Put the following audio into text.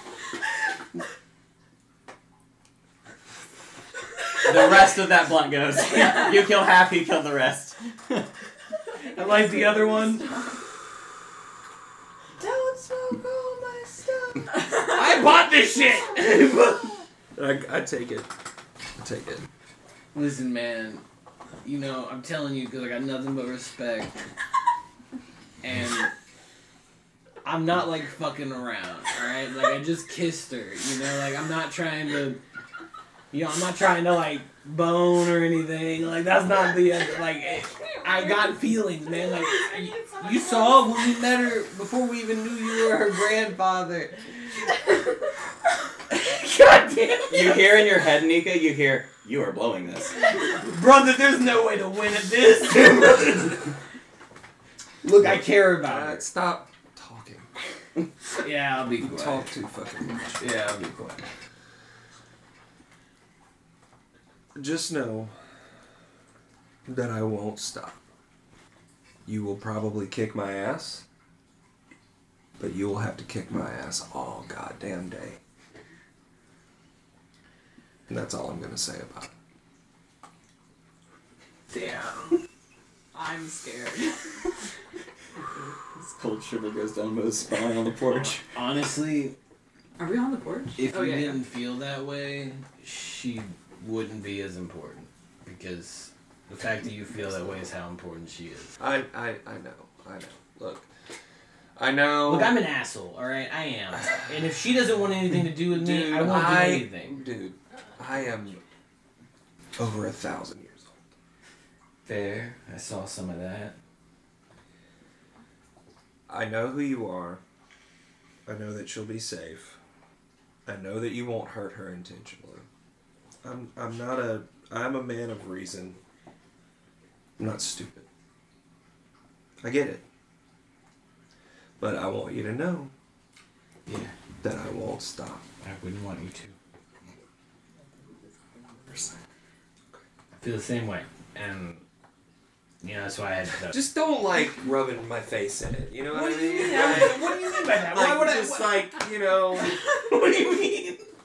The rest of that blunt goes. you kill half, he killed the rest. I like the other one. Don't smoke all my stuff. I bought this shit. I, I take it. I take it. Listen, man. You know, I'm telling you because I got nothing but respect, and I'm not like fucking around. All right, like I just kissed her. You know, like I'm not trying to. You know, I'm not trying to like bone or anything. Like that's not the like. I got feelings, man. Like you saw when we met her before we even knew you were her grandfather. God damn it. You hear in your head, Nika, you hear, you are blowing this. Brother, there's no way to win at this. Look, I care about Uh, it. stop talking. Yeah, I'll be You quiet. talk too fucking much. Yeah, I'll be quiet. Just know that I won't stop. You will probably kick my ass, but you will have to kick my ass all goddamn day. And that's all I'm gonna say about it. Damn. I'm scared. This cold shiver goes down Mo's spine on the porch. Honestly, Are we on the porch? if Oh, you yeah, yeah. didn't feel that way, she wouldn't be as important because the fact that you feel that way is how important she is. I, I, I know, I know. Look, I know. Look, I'm an asshole. All right, I am. And if she doesn't want anything to do with me, Dude, I won't I- do anything. Dude, I am over a thousand years old. Fair. I saw some of that. I know who you are. I know that she'll be safe. I know that you won't hurt her intentionally. I'm I'm not a I'm a man of reason. I'm not stupid. I get it. But I want you to know Yeah, that I won't stop. I wouldn't want you to. I feel the same way, and you know that's why I had to. Just don't like rubbing my face in it. You know what, I mean? Yeah, what do you mean by that? Why would I? just like you know, What do you mean?